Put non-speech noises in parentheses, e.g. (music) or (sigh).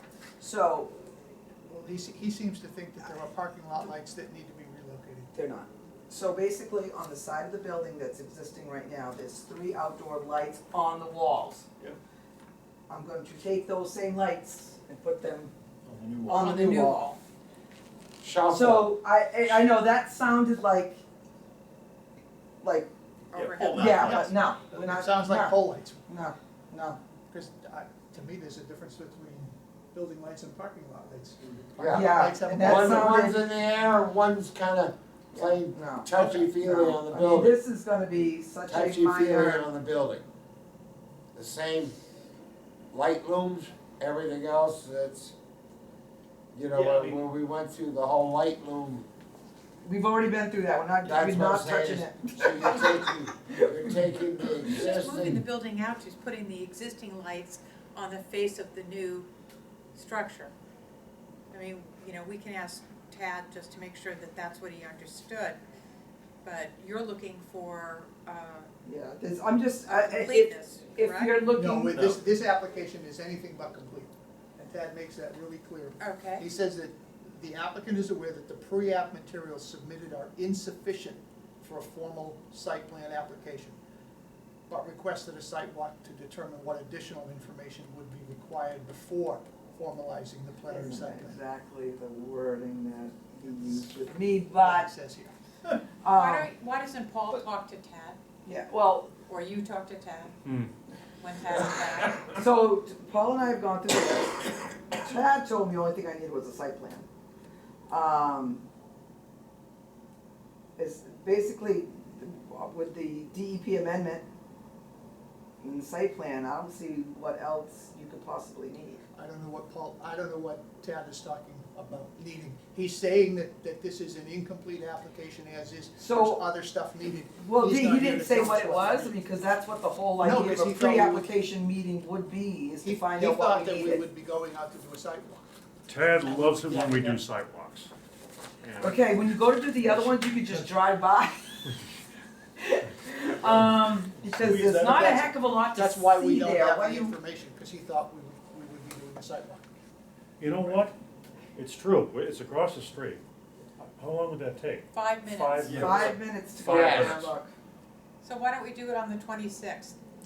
So, He, se- he seems to think that there are parking lot lights that need to be relocated. They're not. So basically, on the side of the building that's existing right now, there's three outdoor lights on the walls. Yeah. I'm going to take those same lights and put them Oh, the new wall. on the new wall. Shelter, So I, I I know that sounded like, like, Yeah, overhead pull that. light. yeah, yes. but no, we're not, It sounds like no, pole lights, No, no, because to me, there's a difference between building lights and parking lot lights. yeah. Yeah, Lights have and a that One, bulb. one's sounded- in the air, one's kinda playing no. touchy feely on the I mean, building, this is uh, gonna be such a touchy feely minor, on the building. The same light looms, everything else, that's, you know, Yeah, I when mean- when we went through the whole light loom, we've already been through that, we're not, we're that's what not I'm touching saying. it. is- So you're taking, you're taking the She's moving the existing, building out, she's putting the existing lights on the face of the new structure. I mean, you know, we can ask Tad just to make sure that that's what he understood, but you're looking for, uh, Yeah, this, I'm just, I, I- if, completeness, if correct? you're looking. No, with this, this application is anything but complete, and Tad makes that really clear. Okay, He says that the applicant is aware that the pre-app materials submitted are insufficient for a formal site plan application, but requested a site walk to determine what additional information would be required before formalizing the plan or Isn't site plan. exactly the wording that you used with me, What but, he says here. why um, don't, why doesn't Paul talk to Tad, yeah, well, or you talk to Tad Hmm. when Tad's back? so t- Paul and I have gone through this. Chad told me the only thing I needed was a site plan. Um, it's basically with the DEP amendment and the site plan, I don't see what else you could possibly need. I don't know what Paul, I don't know what Tad is talking about needing. He's saying that, that this is an incomplete application as is, there's So- other stuff needed. Well, He's he, not he here didn't to say tell what us it what was, we need. because that's what the whole No, idea of 'cause he a thought we would- pre-application meeting would be, is He, to he find out what thought we that needed. we would be going out to do a sidewalk. Tad loves it when we do sidewalks. And Okay, when you go to do the other ones, you could just drive by. (laughs) Um, because Squeeze there's that- not a that's- heck of a lot to That's why we see don't there, have why the you, information, because he thought we would, we would be doing a sidewalk. You know what? It's true, it's across the street. How long would that take? Five minutes. Five Yeah. five minutes to go Five around and minutes. look. So why don't we do it on the twenty-sixth?